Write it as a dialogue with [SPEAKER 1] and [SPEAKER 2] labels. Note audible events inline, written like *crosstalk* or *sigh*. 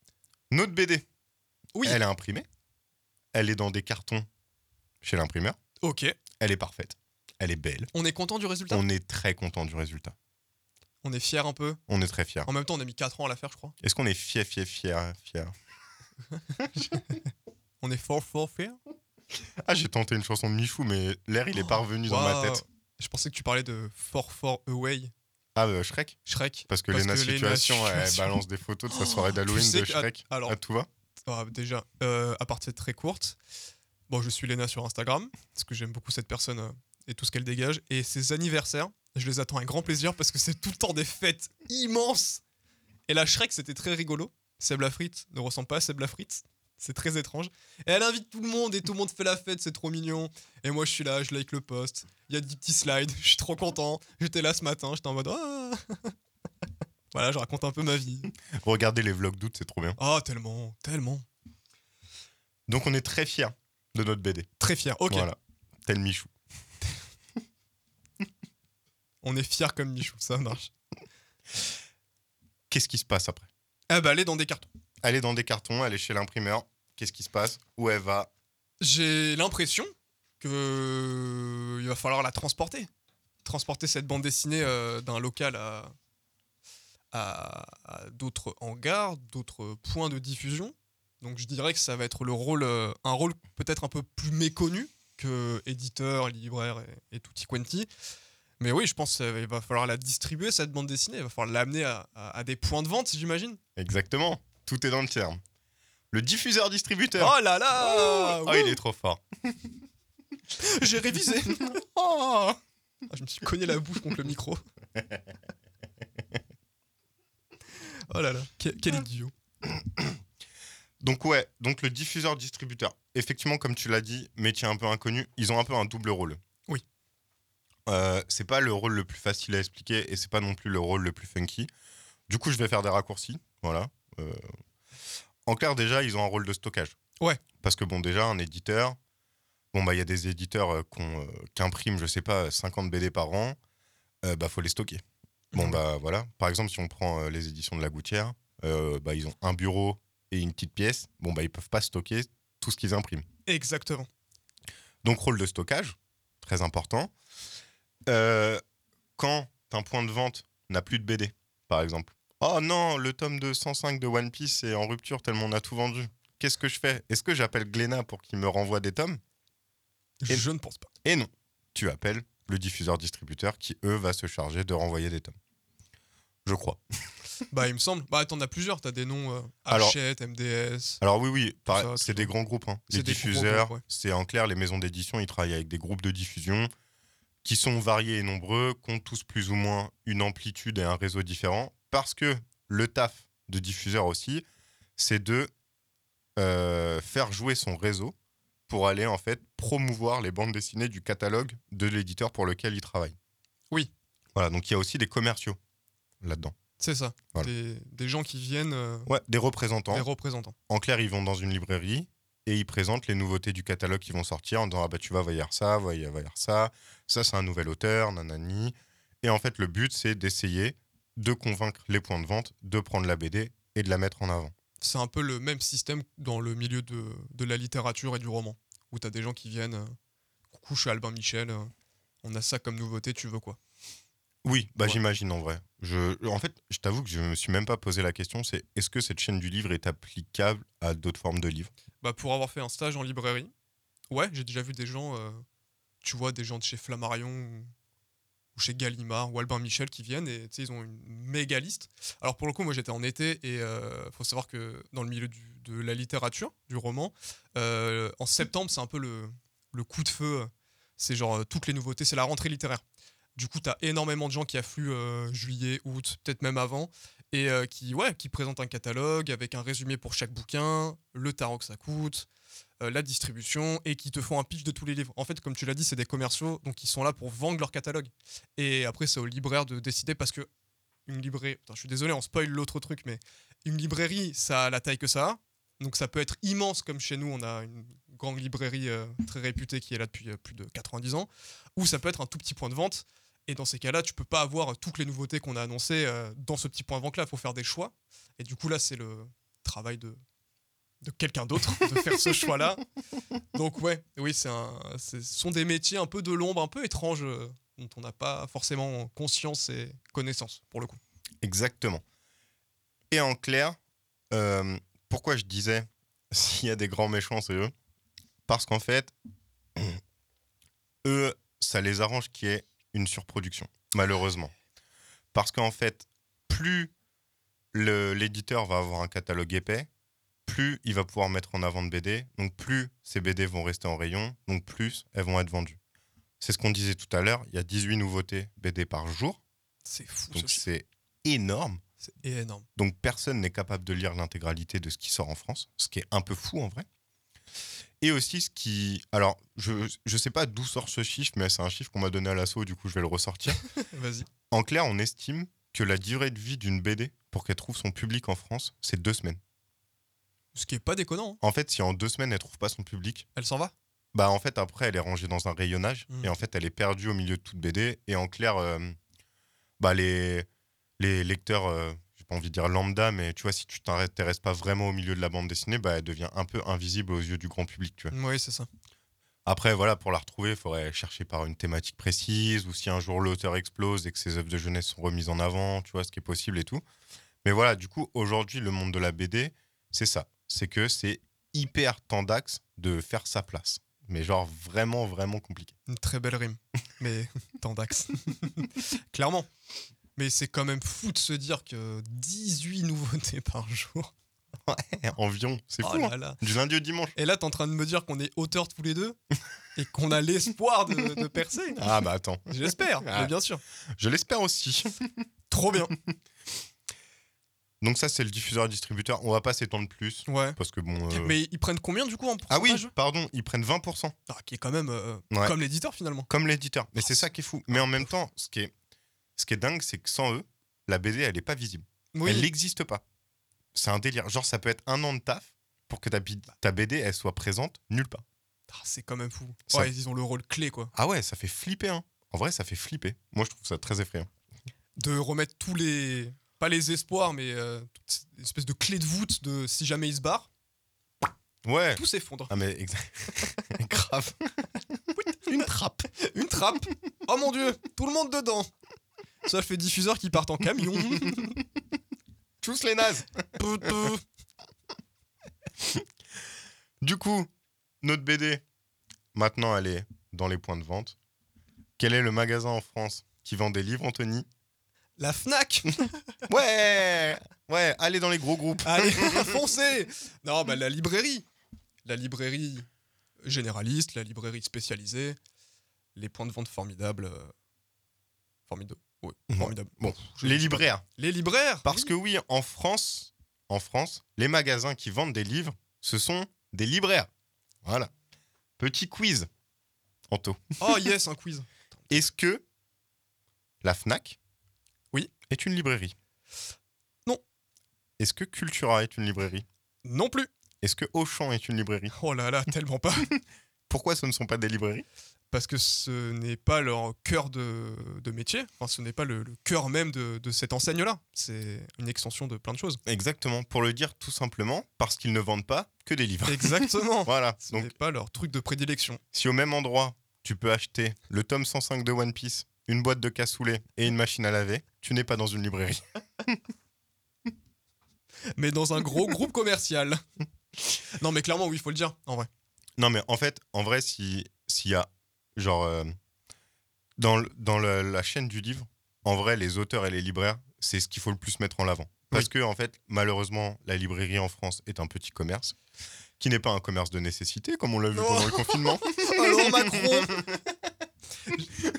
[SPEAKER 1] notre BD,
[SPEAKER 2] Oui,
[SPEAKER 1] elle est imprimée, elle est dans des cartons chez l'imprimeur,
[SPEAKER 2] ok.
[SPEAKER 1] elle est parfaite, elle est belle,
[SPEAKER 2] On est content du résultat on...
[SPEAKER 1] on est très content du résultat,
[SPEAKER 2] est fier un peu.
[SPEAKER 1] on est très fiers.
[SPEAKER 2] En même temps, on a mis 4 ans à la faire, je crois.
[SPEAKER 1] Est-ce qu'on est fier, fier, fier, fier
[SPEAKER 2] On est fort, fort, fier.
[SPEAKER 1] Ah, j'ai tenté une chanson de Michou, mais l'air, il est pas revenu dans ma
[SPEAKER 2] Waouh.
[SPEAKER 1] tête.
[SPEAKER 2] Je pensais que tu parlais de fort, fort away,
[SPEAKER 1] Ah, euh, Shrek
[SPEAKER 2] Shrek.
[SPEAKER 1] Parce que
[SPEAKER 2] Parce
[SPEAKER 1] Lena
[SPEAKER 2] que Lena
[SPEAKER 1] Situation, *laughs* elle
[SPEAKER 2] Situation. *laughs*
[SPEAKER 1] balance des photos de sa
[SPEAKER 2] Oh,
[SPEAKER 1] soirée d'Halloween
[SPEAKER 2] tu sais
[SPEAKER 1] de
[SPEAKER 2] que- att-
[SPEAKER 1] Shrek.
[SPEAKER 2] Alors,
[SPEAKER 1] Ah, tout va
[SPEAKER 2] Ah, déjà, euh, à partir de très courte. Bon, je suis Léna sur Instagram, parce que j'aime beaucoup cette personne euh, et tout ce qu'elle dégage. Et ses anniversaires, je les attends avec grand plaisir parce que c'est tout le temps des fêtes immenses. Et la Shrek, c'était très rigolo. Seb Lafrite ne ressemble pas à Seb Lafrite. C'est très étrange. Et elle invite tout le monde et tout le monde fait la fête, c'est trop mignon. Et moi, je suis là, je like le post. Il y a des petits slides, *laughs* je suis trop content. J'étais là ce matin, j'étais en mode. Ah. *laughs* voilà, je raconte un peu ma vie.
[SPEAKER 1] Regardez les vlogs d'août, c'est trop bien.
[SPEAKER 2] Ah, tellement, tellement.
[SPEAKER 1] Donc on est très fiers de notre BD.
[SPEAKER 2] Très fier. Ok.
[SPEAKER 1] Voilà. Tel Michou.
[SPEAKER 2] On est fiers comme Michou, ça marche.
[SPEAKER 1] Qu'est-ce qui se passe après
[SPEAKER 2] Ah bah, elle est dans des cartons.
[SPEAKER 1] Elle est dans des cartons, elle est chez l'imprimeur. Qu'est-ce qui se passe Où elle va
[SPEAKER 2] J'ai l'impression que il va falloir la transporter. Transporter cette bande dessinée euh, d'un local à, à- à d'autres hangars, d'autres points de diffusion. Donc je dirais que ça va être le rôle, euh, un rôle peut-être un peu plus méconnu que éditeur, libraire et, et tutti quanti. Mais oui, je pense qu'il va falloir la distribuer, cette bande dessinée. Il va falloir l'amener à- à- à des points de vente, j'imagine.
[SPEAKER 1] Exactement. Tout est dans le terme. Le diffuseur-distributeur.
[SPEAKER 2] Oh là là
[SPEAKER 1] Oh, il est trop fort.
[SPEAKER 2] J'ai *laughs* révisé Ah,
[SPEAKER 1] Oh
[SPEAKER 2] Je me suis cogné la bouche contre le micro. *laughs* Oh là là, quel, quel idiot.
[SPEAKER 1] Donc ouais, donc le diffuseur-distributeur. Effectivement, comme tu l'as dit, métier un peu inconnu, ils ont un peu un double rôle.
[SPEAKER 2] Oui.
[SPEAKER 1] Euh, c'est pas le rôle le plus facile à expliquer et c'est pas non plus le rôle le plus funky. Du coup, je vais faire des raccourcis. Voilà. Euh, En clair, déjà, ils ont un rôle de stockage.
[SPEAKER 2] Ouais.
[SPEAKER 1] Parce que bon, déjà, un éditeur, bon bah il y a des éditeurs euh, qu'on, euh, qui impriment, je sais pas, 50 BD par an, euh, bah faut les stocker. Bon
[SPEAKER 2] Mhm.
[SPEAKER 1] bah voilà. Par exemple, si on prend euh, les éditions de La Gouttière, euh, bah ils ont un bureau et une petite pièce, bon bah ils peuvent pas stocker tout ce qu'ils impriment.
[SPEAKER 2] Exactement.
[SPEAKER 1] Donc rôle de stockage, très important. Euh, quand un point de vente n'a plus de BD, par exemple. Oh non, le tome 205 de One Piece est en rupture tellement on a tout vendu. Qu'est-ce que je fais Est-ce que j'appelle Glénat pour qu'il me renvoie des tomes Et-
[SPEAKER 2] Je ne pense pas.
[SPEAKER 1] Et non, tu appelles le diffuseur-distributeur qui, eux, va se charger de renvoyer des tomes. Je crois.
[SPEAKER 2] Bah, il me semble. Bah, t'en as plusieurs. T'as des noms euh,
[SPEAKER 1] Alors-
[SPEAKER 2] Hachette, MDS.
[SPEAKER 1] Alors oui, oui, par-
[SPEAKER 2] Ça,
[SPEAKER 1] c'est
[SPEAKER 2] c'est
[SPEAKER 1] des grands groupes. hein.
[SPEAKER 2] C'est
[SPEAKER 1] Les
[SPEAKER 2] des gros
[SPEAKER 1] diffuseurs,
[SPEAKER 2] groupes, ouais.
[SPEAKER 1] c'est en clair, les maisons d'édition, ils travaillent avec des groupes de diffusion qui sont variés et nombreux, qui ont tous plus ou moins une amplitude et un réseau différent, parce que le taf de diffuseur aussi, c'est de euh, faire jouer son réseau pour aller en fait promouvoir les bandes dessinées du catalogue de l'éditeur pour lequel il travaille.
[SPEAKER 2] Oui.
[SPEAKER 1] Voilà, donc il y a aussi des commerciaux là-dedans.
[SPEAKER 2] C'est ça.
[SPEAKER 1] Voilà.
[SPEAKER 2] Des, des gens qui viennent, euh,
[SPEAKER 1] Ouais, des représentants.
[SPEAKER 2] des représentants.
[SPEAKER 1] En clair, ils vont dans une librairie et ils présentent les nouveautés du catalogue qui vont sortir en disant Ah bah tu vas voir ça, va y avoir ça, ça c'est un nouvel auteur, nanani. Et en fait, le but c'est d'essayer de convaincre les points de vente de prendre la BD et de la mettre en avant.
[SPEAKER 2] C'est un peu le même système dans le milieu de, de la littérature et du roman. Où t'as des gens qui viennent. euh, Coucou, je suis Albin Michel. euh, on a ça comme nouveauté, tu veux quoi
[SPEAKER 1] Oui, bah
[SPEAKER 2] Ouais.
[SPEAKER 1] j'imagine en vrai. Je, en fait, je t'avoue que je me suis même pas posé la question c'est est-ce que cette chaîne du livre est applicable à d'autres formes de livres
[SPEAKER 2] Bah, pour avoir fait un stage en librairie, ouais, j'ai déjà vu des gens, euh, tu vois, des gens de chez Flammarion ou, ou chez Gallimard ou Albin Michel qui viennent et tu sais, ils ont une méga liste. Alors, pour le coup, moi j'étais en été et euh, faut savoir que dans le milieu du- de la littérature, du roman, euh, en septembre, c'est un peu le, le coup de feu. C'est genre euh, toutes les nouveautés, c'est la rentrée littéraire. Du coup, t'as énormément de gens qui affluent euh, juillet, août, peut-être même avant, et euh, qui, ouais, qui présentent un catalogue avec un résumé pour chaque bouquin, le tarot que ça coûte, euh, la distribution, et qui te font un pitch de tous les livres. En fait, comme tu l'as dit, c'est des commerciaux, donc ils sont là pour vendre leur catalogue. Et après, c'est au libraire de décider parce que une librairie. Putain, je suis désolé, on spoil l'autre truc, mais une librairie, ça a la taille que ça a. Donc ça peut être immense comme chez nous, on a une grande librairie euh, très réputée qui est là depuis euh, plus de 90 ans, ou ça peut être un tout petit point de vente. Et dans ces cas-là, tu peux pas avoir toutes les nouveautés qu'on a annoncées euh, dans ce petit point de vente-là. Il faut faire des choix. Et du coup, là, c'est le travail de, de quelqu'un d'autre *laughs* de faire ce choix-là. Donc ouais, oui, c'est un, c'est- ce sont des métiers un peu de l'ombre, un peu étranges, euh, dont on n'a pas forcément conscience et connaissance, pour le coup.
[SPEAKER 1] Exactement. Et en clair, euh, pourquoi je disais *laughs* s'il y a des grands méchants, c'est eux Parce qu'en fait, *clears throat* eux, ça les arrange qu'il y ait une surproduction, malheureusement. Parce qu'en fait, plus le- l'éditeur va avoir un catalogue épais, plus il va pouvoir mettre en avant de BD, donc plus ces BD vont rester en rayon, donc plus elles vont être vendues. C'est ce qu'on disait tout à l'heure, il y a 18 nouveautés BD par jour,
[SPEAKER 2] C'est fou,
[SPEAKER 1] donc
[SPEAKER 2] ce-
[SPEAKER 1] c'est énorme.
[SPEAKER 2] c'est énorme.
[SPEAKER 1] Donc personne n'est capable de lire l'intégralité de ce qui sort en France, ce qui est un peu fou en vrai. Et aussi ce qui... Alors, je ne sais pas d'où sort ce chiffre, mais c'est un chiffre qu'on m'a donné à l'assaut, du coup je vais le ressortir. *laughs*
[SPEAKER 2] Vas-y.
[SPEAKER 1] en clair, on estime que la durée de vie d'une BD pour qu'elle trouve son public en France, c'est deux semaines.
[SPEAKER 2] Ce qui est pas déconnant, hein.
[SPEAKER 1] En fait, si en deux semaines, elle trouve pas son public,
[SPEAKER 2] elle s'en va.
[SPEAKER 1] bah en fait, après, elle est rangée dans un rayonnage,
[SPEAKER 2] Mm.
[SPEAKER 1] et en fait, elle est perdue au milieu de toute BD. Et en clair, euh, bah, les, les lecteurs, euh, j'ai pas envie de dire lambda, mais tu vois, si tu t'intéresses pas vraiment au milieu de la bande dessinée, bah, elle devient un peu invisible aux yeux du grand public. Tu vois.
[SPEAKER 2] Oui, c'est ça.
[SPEAKER 1] Après, voilà, pour la retrouver, il faudrait chercher par une thématique précise, ou si un jour l'auteur explose et que ses œuvres de jeunesse sont remises en avant, tu vois, ce qui est possible et tout. Mais voilà, du coup, aujourd'hui, le monde de la BD, c'est ça. C'est que c'est hyper tendax de faire sa place. Mais genre vraiment, vraiment compliqué.
[SPEAKER 2] Une très belle rime. Mais *laughs* Tandax. Clairement. Mais c'est quand même fou de se dire que 18 nouveautés *laughs* par jour.
[SPEAKER 1] Environ, c'est
[SPEAKER 2] Oh
[SPEAKER 1] fou. hein.
[SPEAKER 2] là là.
[SPEAKER 1] Du lundi au dimanche.
[SPEAKER 2] Et là, t'es en train de me dire qu'on est auteurs tous les deux et qu'on a l'espoir de, de percer.
[SPEAKER 1] Ah bah attends,
[SPEAKER 2] J'espère,
[SPEAKER 1] Ah.
[SPEAKER 2] mais bien sûr.
[SPEAKER 1] je l'espère aussi. *laughs*
[SPEAKER 2] Trop bien.
[SPEAKER 1] Donc ça c'est le diffuseur-distributeur. On va pas s'étendre plus
[SPEAKER 2] Ouais.
[SPEAKER 1] parce que bon. euh,
[SPEAKER 2] Mais ils prennent combien du coup en
[SPEAKER 1] Ah oui,
[SPEAKER 2] pourcentage
[SPEAKER 1] pardon, ils prennent 20%
[SPEAKER 2] Ah, Qui est quand même euh,
[SPEAKER 1] Ouais.
[SPEAKER 2] comme l'éditeur finalement.
[SPEAKER 1] comme l'éditeur. Mais c'est ça qui est fou. Mais en même temps, ce qui est, ce qui est dingue, c'est que sans eux, la BD elle est pas visible. Elle
[SPEAKER 2] Oui.
[SPEAKER 1] n'existe pas. C'est un délire. Genre ça peut être un an de taf pour que ta, bi- ta BD elle soit présente nulle part.
[SPEAKER 2] Ah, c'est quand même fou.
[SPEAKER 1] Ça-
[SPEAKER 2] Ouais, ils ont le rôle clé quoi.
[SPEAKER 1] Ah ouais, ça fait flipper. Hein. En vrai, ça fait flipper. Moi je trouve ça très effrayant.
[SPEAKER 2] de remettre tous les pas les espoirs mais euh, toute une espèce de clé de voûte de si jamais il se barre
[SPEAKER 1] Ouais.
[SPEAKER 2] tout s'effondre
[SPEAKER 1] Ah mais *laughs* exact. Grave.
[SPEAKER 2] *laughs* une trappe une trappe oh mon dieu tout le monde dedans Ça fait diffuseur qui partent en camion.
[SPEAKER 1] Tous les nazes.
[SPEAKER 2] Pou, pou.
[SPEAKER 1] Du coup, notre BD, maintenant elle est dans les points de vente. Quel est le magasin en France qui vend des livres, Anthony
[SPEAKER 2] La Fnac
[SPEAKER 1] Ouais Ouais, allez dans les gros groupes.
[SPEAKER 2] Allez, foncez Non, bah la librairie. La librairie généraliste, la librairie spécialisée, les points de vente formidables. euh, Formidable. Oui,
[SPEAKER 1] Ouais.
[SPEAKER 2] formidable.
[SPEAKER 1] Bon, les libraires.
[SPEAKER 2] Les libraires
[SPEAKER 1] Parce que oui, en France, en France, les magasins qui vendent des livres, ce sont des libraires. Voilà. Petit quiz, Anto.
[SPEAKER 2] Oh yes, un quiz.
[SPEAKER 1] Est-ce que la FNAC
[SPEAKER 2] Oui.
[SPEAKER 1] est une librairie
[SPEAKER 2] Non.
[SPEAKER 1] Est-ce que Cultura est une librairie
[SPEAKER 2] Non plus
[SPEAKER 1] Est-ce que Auchan est une librairie
[SPEAKER 2] Oh là là,
[SPEAKER 1] *laughs*
[SPEAKER 2] tellement pas
[SPEAKER 1] Pourquoi ce ne sont pas des librairies
[SPEAKER 2] Parce que ce n'est pas leur cœur de, de métier, enfin ce n'est pas le, le cœur même de, de cette enseigne-là. C'est une extension de plein de
[SPEAKER 1] *laughs*
[SPEAKER 2] choses.
[SPEAKER 1] Exactement, pour le dire tout simplement, parce qu'ils ne vendent pas que des livres.
[SPEAKER 2] Exactement
[SPEAKER 1] Voilà,
[SPEAKER 2] Ce
[SPEAKER 1] donc
[SPEAKER 2] n'est pas leur truc de prédilection.
[SPEAKER 1] Si au même endroit, tu peux acheter le tome 105 de One Piece, une boîte de cassoulet et une machine à laver, tu n'es pas dans une librairie. *laughs*
[SPEAKER 2] mais dans un gros groupe
[SPEAKER 1] *laughs*
[SPEAKER 2] commercial. Non, mais clairement, oui, il faut le dire, en vrai.
[SPEAKER 1] Non, mais en fait, en vrai, si- s'il y a, genre, euh, dans, le- dans le- la chaîne du livre, en vrai, les auteurs et les libraires, c'est ce qu'il faut le plus mettre en l'avant. Parce que, en fait, malheureusement, la librairie en France est un petit commerce qui n'est pas un commerce de nécessité, comme on l'a vu
[SPEAKER 2] Oh.
[SPEAKER 1] pendant
[SPEAKER 2] *laughs*
[SPEAKER 1] le confinement.
[SPEAKER 2] Alors, Macron